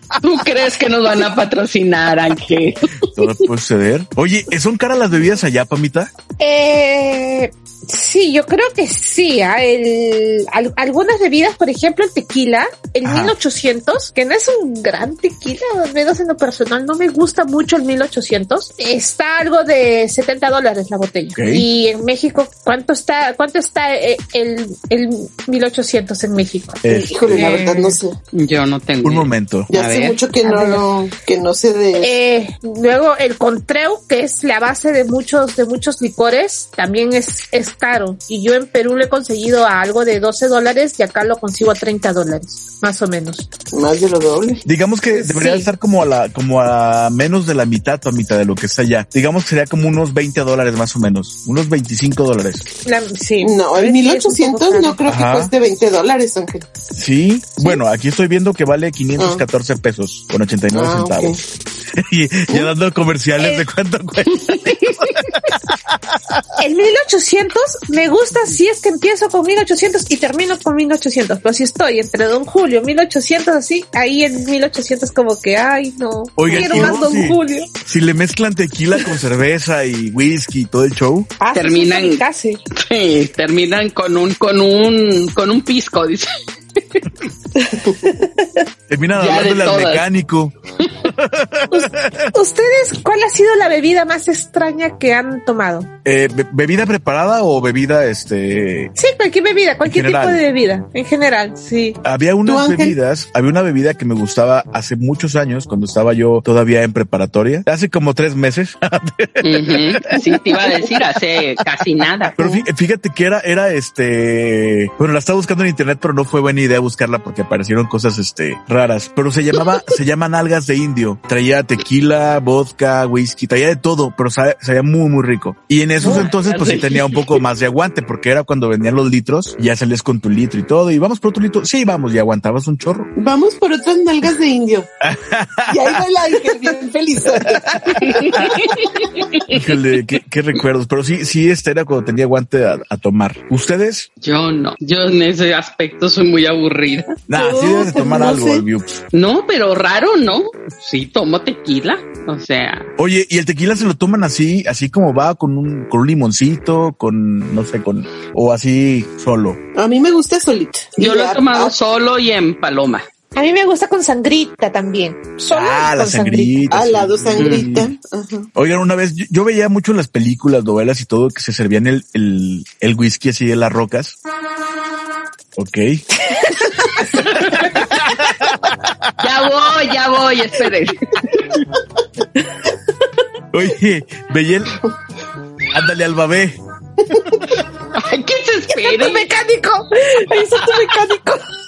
¿Tú crees que nos van a patrocinar, Ángel? Todo puede suceder. Oye, ¿son caras las bebidas allá, Pamita? Eh, sí, yo creo que sí. ah, el- al- algunas bebidas, por ejemplo, el tequila, el Ajá. 1800, que no es un gran tequila, al menos en lo personal, no me gusta mucho el 1800. Está algo de 70 dólares la botella. Ok. Y en México, ¿cuánto está, cuánto está eh, el, el 1800 en México? Eh, Híjole, la verdad no sé. Yo no tengo. un idea. momento. Ya A hace ver. mucho que no, no, que no sé de. Eh, luego el contreu, que es la base de muchos, de muchos licores, también es, es caro. Y yo en Perú lo he conseguido a algo de 12 dólares y acá lo consigo a 30 dólares, más o menos. Más de lo doble. Digamos que debería Sí. estar como a la, como a menos de la mitad, Pamita, de lo que está allá. Digamos que sería como unos 20 dólares más o menos. Unos 25 dólares. La- sí. No, el Sí, es un poco 1800 no caro. creo que Ajá. cueste 20 dólares, Ángel. Sí. Bueno, aquí estoy viendo que vale 514 pesos con 89 Ah, ok. centavos. y ya dando comerciales de cuánto cuesta. El 1800 me gusta si es que empiezo con 1800 y termino con 1800. Pero si estoy entre Don Julio, 1800 así, ahí en 1800 como que, ay no, Oigan, quiero y más luego Don sí. Julio. Si le mezclan tequila con cerveza y whisky y todo el show. Ah, sí, Terminan- sí, sí, casi. Sí, terminan con un, con un, con un pisco, dice. Terminan Ya hablándole de al todas. mecánico. ¿Ustedes cuál ha sido la bebida más extraña que han tomado? Eh, be- ¿Bebida preparada o bebida este? Sí, cualquier bebida, cualquier general. tipo de bebida, en general, sí. Había unas Ángel? bebidas, había una bebida que me gustaba hace muchos años cuando estaba yo todavía en preparatoria, hace como tres meses, Ujú. Sí, te iba a decir hace casi nada. pero fí- fíjate que era, era este, bueno, la estaba buscando en internet, pero no fue buena idea buscarla porque aparecieron cosas este raras, pero se llamaba, se llaman algas de indio, traía tequila, vodka, whisky, traía de todo, pero sabe- sabía muy, muy rico. Y en esos Ah, entonces pues algas de sí tenía un poco más de aguante porque era cuando vendían los litros, ya salías con tu litro y todo, y vamos por otro litro, sí, vamos, y aguantabas un chorro. Vamos por otras nalgas de indio. y ahí va el Ángel, bien feliz. Híjole, qué, qué recuerdos. Pero sí, sí, esta era cuando tenía guante a, a tomar. ¿Ustedes? Yo no, yo en ese aspecto soy muy aburrida. Nah, No, sí debes de pues tomar no algo, sé. Albiux. No, pero raro, ¿no? Sí, tomo tequila, o sea, Oye, ¿y el tequila se lo toman así, así como va, con un, con un limoncito, con, no sé, con, o así solo? A mí me gusta solita. yo lo he Ya, tomado ah, solo y en paloma. A mí me gusta con sangrita también. Solo ah, con la sangrita. Al sí. lado sangrita. Ajá. Oigan, una vez yo, yo veía mucho las películas, novelas y todo que se servían el, el, el whisky así de las rocas. Ok. Ya voy, ya voy, esperen. Oye, veía el, ándale al babé. Ay, que se ¡Tu esperen. mecánico! ¡Ahí está tu mecánico!